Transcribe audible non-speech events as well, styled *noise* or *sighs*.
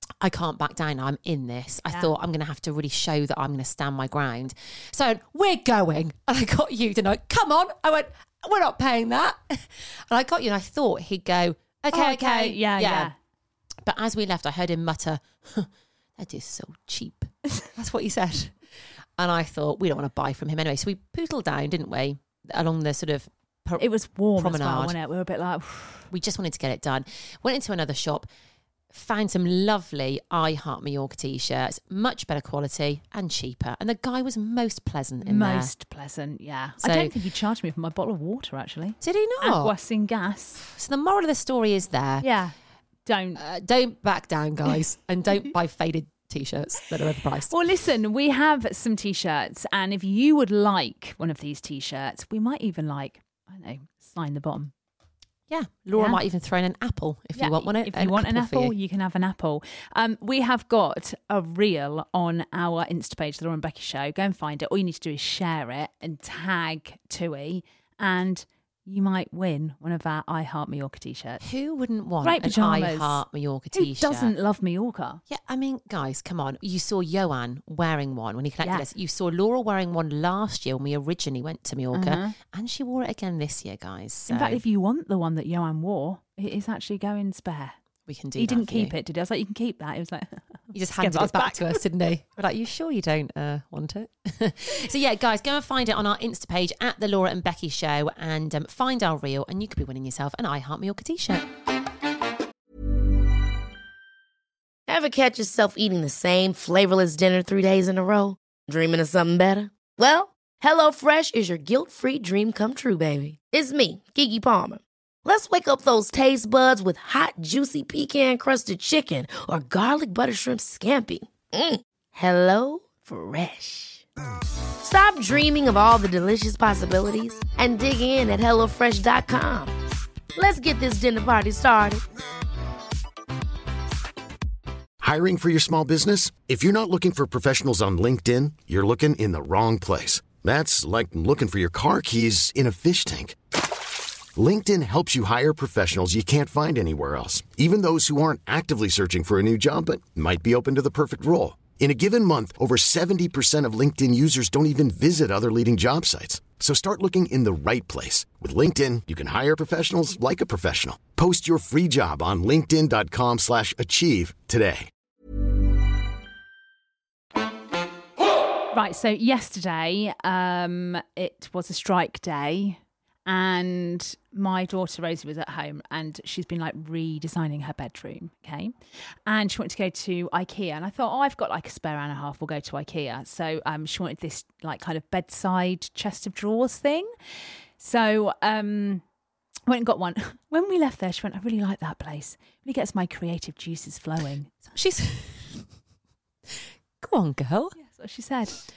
I can't back down. now. I'm in this. I Yeah. thought I'm going to have to really show that I'm going to stand my ground. So I went, we're going. *laughs* And I got you tonight. Come on. I went, we're not paying that. *laughs* And I got you. And I thought he'd go, okay, Oh, okay. Yeah, yeah. But as we left, I heard him mutter, "Huh, that is so cheap. *laughs* That's what he said. And I thought, we don't want to buy from him anyway. So we poodled down, didn't we? Along the sort of. per- It was warm as well, Promenade. wasn't it? We were a bit like, *sighs* we just wanted to get it done. Went into another shop, found some lovely I Heart Mallorca t-shirts, much better quality and cheaper. And the guy was most pleasant in there. most pleasant. Yeah. So- Oh. I don't think he charged me for my bottle of water actually. Did he not? Aqua sin gas. So the moral of the story is there. Yeah. Don't. Uh, don't back down, *laughs* guys, and don't buy faded t-shirts that are overpriced. well, listen, we have some t shirts, and if you would like one of these t shirts, we might even like, I don't know, sign the bottom. yeah, Laura Yeah. might even throw in an apple if Yeah, you want one. If you want an for apple, you. you. can have an apple. Um, we have got a reel on our Insta page, The Laura and Becky Show. Go and find it. All you need to do is share it and tag Tui and you might win one of our I Heart Majorca t-shirts. Who wouldn't want Right, an I pyjamas. Heart Mallorca Who t-shirt? doesn't love Majorca? Yeah, I mean, guys, come on. You saw Johan wearing one when he collected Yeah. us. You saw Laura wearing one last year when we originally went to Mallorca, and she wore it again this year, guys. So Mm-hmm. In fact, if you want the one that Johan wore, it is actually going spare. we can do. he that didn't for you. keep it, did he? I was like, you can keep that. He was like, *laughs* He just give handed us it back, to us, didn't he? We're like, you sure you don't uh, want it? *laughs* so yeah, guys, go and find it on our Insta page at the Laura and Becky Show, and um, find our reel, and you could be winning yourself an I Heart Mallorca t-shirt. Ever catch yourself eating the same flavorless dinner three days in a row? Dreaming of something better? Well, HelloFresh is your guilt free dream come true, baby. It's me, Kiki Palmer. Let's wake up those taste buds with hot, juicy pecan crusted chicken or garlic butter shrimp scampi. Mm. Hello Fresh. Stop dreaming of all the delicious possibilities and dig in at HelloFresh.com. Let's get this dinner party started. Hiring for your small business? If you're not looking for professionals on LinkedIn, you're looking in the wrong place. That's like looking for your car keys in a fish tank. LinkedIn helps you hire professionals you can't find anywhere else, even those who aren't actively searching for a new job but might be open to the perfect role. In a given month, over 70% of LinkedIn users don't even visit other leading job sites. So start looking in the right place. With LinkedIn, you can hire professionals like a professional. Post your free job on linkedin.com/achieve slash achieve today. Right, so yesterday um, it was a strike day, and my daughter Rosie was at home and she's been like redesigning her bedroom. Okay. And she wanted to go to IKEA. And I thought, oh, I've got like a spare hour and a half, we'll go to IKEA. So um, she wanted this like kind of bedside chest of drawers thing. So um, went and got one. *laughs* When we left there, she went, I really like that place. It really gets my creative juices flowing. She's. *laughs* Go on, girl. That's what she said.